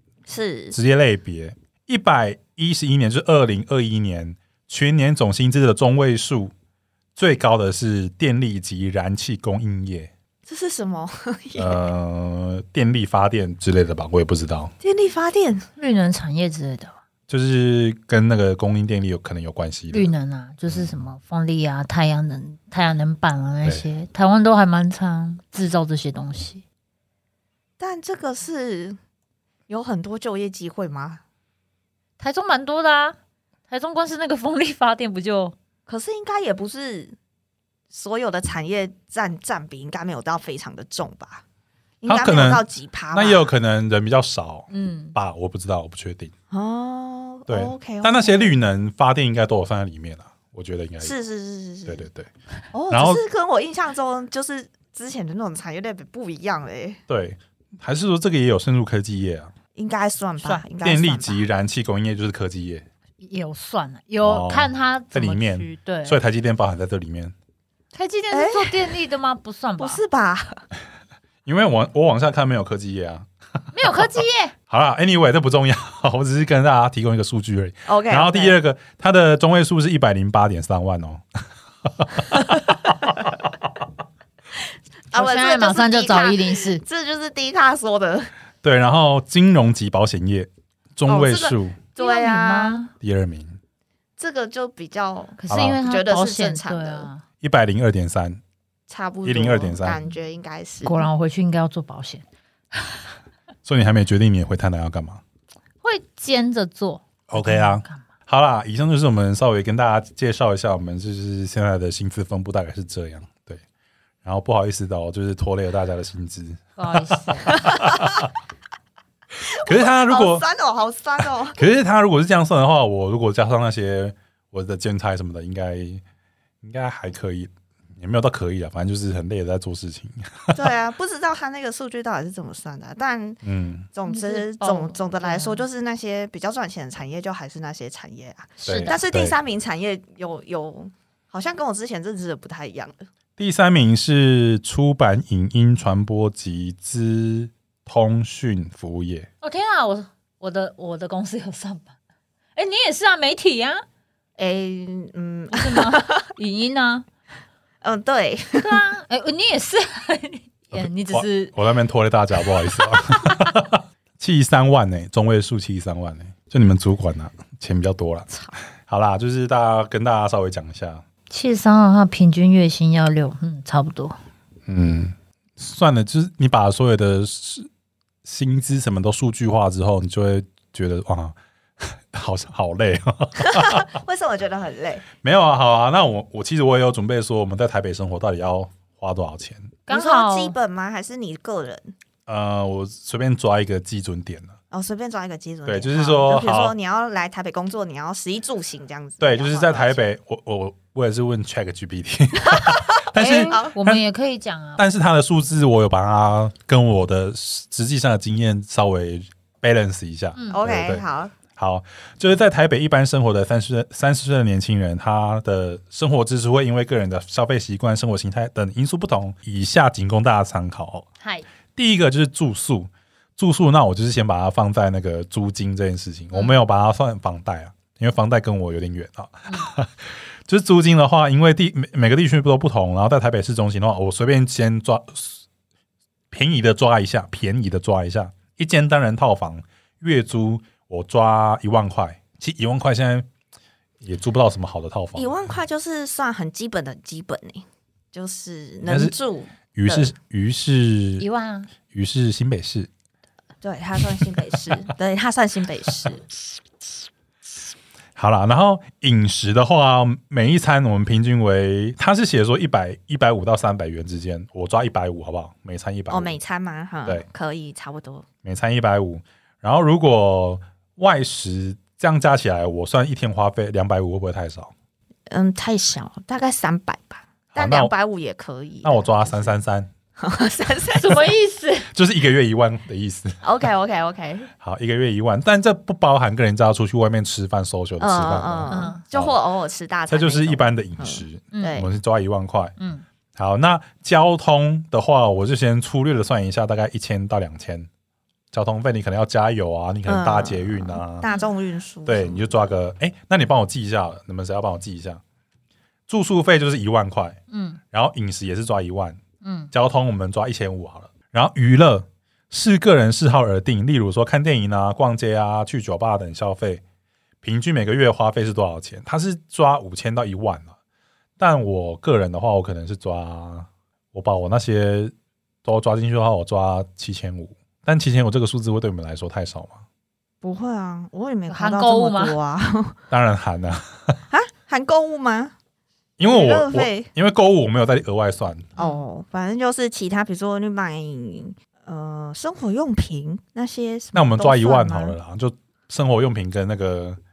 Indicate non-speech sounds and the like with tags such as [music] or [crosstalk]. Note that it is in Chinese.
是职业类别，一百一十一年就是二零二一年全年总薪资的中位数，最高的是电力及燃气供应业，这是什么？呃，电力发电之类的吧，我也不知道，电力发电绿能产业之类的吧，就是跟那个供应电力有可能嗯有关系的绿。能啊，就是什么风力啊、太阳能、太阳能板啊那些，台湾都还蛮常制造这些东西。但这个是有很多就业机会吗？台中蛮多的啊，台中光是那个风力发电不就可是应该也不是所有的产业占占比应该没有到非常的重吧？应该可没有能到几趴吧？那也有可能人比较少嗯吧，我不知道，我不确定。哦，对 o k 但那些绿能发电应该都有放在里面了，我觉得应该有。是是是是是，对对对哦，然后只是跟我印象中就是之前的那种产业类别不一样嘞，对，还是说这个也有深入科技业啊？应该算吧，算啊应该电力算吧及燃气供应业就是科技业，也有算了，有、哦看它怎么在里面去对，所以台积电包含在这里面。台积电是做电力的吗？不算吧，哎不是吧？因为我我往下看没有科技业啊。没有科技业。好啦 a n y w a y 这不重要， [laughs] 我只是跟大家提供一个数据而已。 OK， [laughs] 然后第 OK，二个，它的中位数是一百零八点三万哦。 [laughs] 啊，我我现在马上就找一点，零四，这就是低卡 [laughs] 说的，对，然后金融及保险业中位哦这数、对108啊，吗，第二名，这个就比较可是因为好它觉得保是险正常对的啊，一百零二点三。差不多， 102.3感觉应该是果然我回去应该要做保险，所以你还没决定你回台南要干嘛会兼着做。 ？OK 啊。干嘛？好啦，以上就是我们稍微跟大家介绍一下，我们就是现在的薪资分布大概是这样，对。然后不好意思的哦，就是拖累了大家的薪资。不好意思，可是他 [laughs] 如好果，，酸哦，好酸哦可是他如果是这样算的话，我如果加上那些我的兼差什么的，应该应该还可以，也没有到可以啊，反正就是很累的在做事情。对啊，不知道他那个数据到底是怎么算的啊，但嗯，总就之是总哦总的来说，对就是那些比较赚钱的产业，就还是那些产业啊。是的但，是第对三名产业有有，好像跟我之前认知的不太一样了。第三名是出版、影音、传播及资通讯服务业。 [laughs] 哦天啊，我我的我的公司有上班，哎，你也是啊，媒体啊，诶，嗯是吗？影音啊，嗯，对， [laughs] 对啊，哎，你也是啊， [laughs] 呃哎你只是我在那边拖累大家，不好意思啊。 [laughs] 七三万呢、中位数七三万呢、就你们主管啊，钱比较多啦。好啦，就是大家跟大家稍微讲一下，七十三的话，平均月薪要六，嗯，差不多。嗯，算了，就是你把所有的是薪资什么都数据化之后，你就会觉得哇，好好累啊。为什么我觉得很累？没有啊，好啊，那我我其实我也有准备说，我们在台北生活到底要花多少钱？刚你说好基本吗？还是你个人？呃，我随便抓一个基准点了。哦，随便抓一个基准对点。就是好说就比如好说你要来台北工作，你要食衣住行这样子。对，你就要是花在多少台钱。北，我我我也是问 Chat GPT，但是、哎我们也可以讲啊，但是它的数字我有把它跟我的实际上的经验稍微 balance 一下。嗯对对 OK，对好，好，就是在台北一般生活的三十三十岁的年轻人，他的生活支出会因为个人的消费习惯、生活形态等因素不同，以下仅供大家参考哦。嗨，第一个就是住宿，住宿那我就是先把它放在那个租金这件事情，我没有把它算房贷啊，因为房贷跟我有点远啊。 [laughs] 就是租金的话，因为地每每个地区都不同，然后在台北市中心的话，我随便先抓便宜的抓一下，便宜的抓一下，一间单人套房月租我抓一万块，其实一万块现在也租不到什么好的套房一，万块就是算很基本的基本呢、就是但是能住。于是于一是万啊，于是新北市，对，它算新北 [laughs] 市，对，它算新北市。好啦，然后饮食的话，每一餐我们平均为，他是写说一百一百五到三百元之间，我抓一百五好不好？每餐一百哦，每餐吗？哈，对可以，差不多。每餐一百五，然后如果外食这样加起来，我算一天花费两百五会不会太少？嗯，太小，大概三百吧，但那两我百五也可以。那我抓三三三， [laughs] 三三什么意 [laughs] 思？就是一个月一万的意思。 ，OK OK OK，好，一个月一万，但这不包含跟人家出去外面吃饭、social 嗯的吃饭啊，嗯嗯，就或偶尔吃大这餐那就种，是一般的饮食。嗯对我们是抓一万块。嗯，好，那交通的话，我就先粗略的算一下，大概一千到两千。交通费你可能要加油啊，你可能搭捷运啊，大嗯众运输。对，你就抓个哎、那你帮我记一下，你们谁要帮我记一下？住宿费就是一万块，嗯然后饮食也是抓一万，嗯，交通我们抓一千五好了。然后娱乐视个人嗜好而定，例如说看电影啊、逛街啊、去酒吧等消费，平均每个月花费是多少钱？他是抓五千到一万啊。但我个人的话，我可能是抓，我把我那些都抓进去的话，我抓七千五。但七千五这个数字会对你们来说太少吗？不会啊，我也没含看到购物这吗么多啊。 [laughs] 当然含了、啊，含购物吗？因为我娱乐我费因为购物我没有再额外算，哦，反正就是其他，比如说你买呃生活用品那些什么那我们抓都一万算啊好吗了。啦，就生活用品跟那个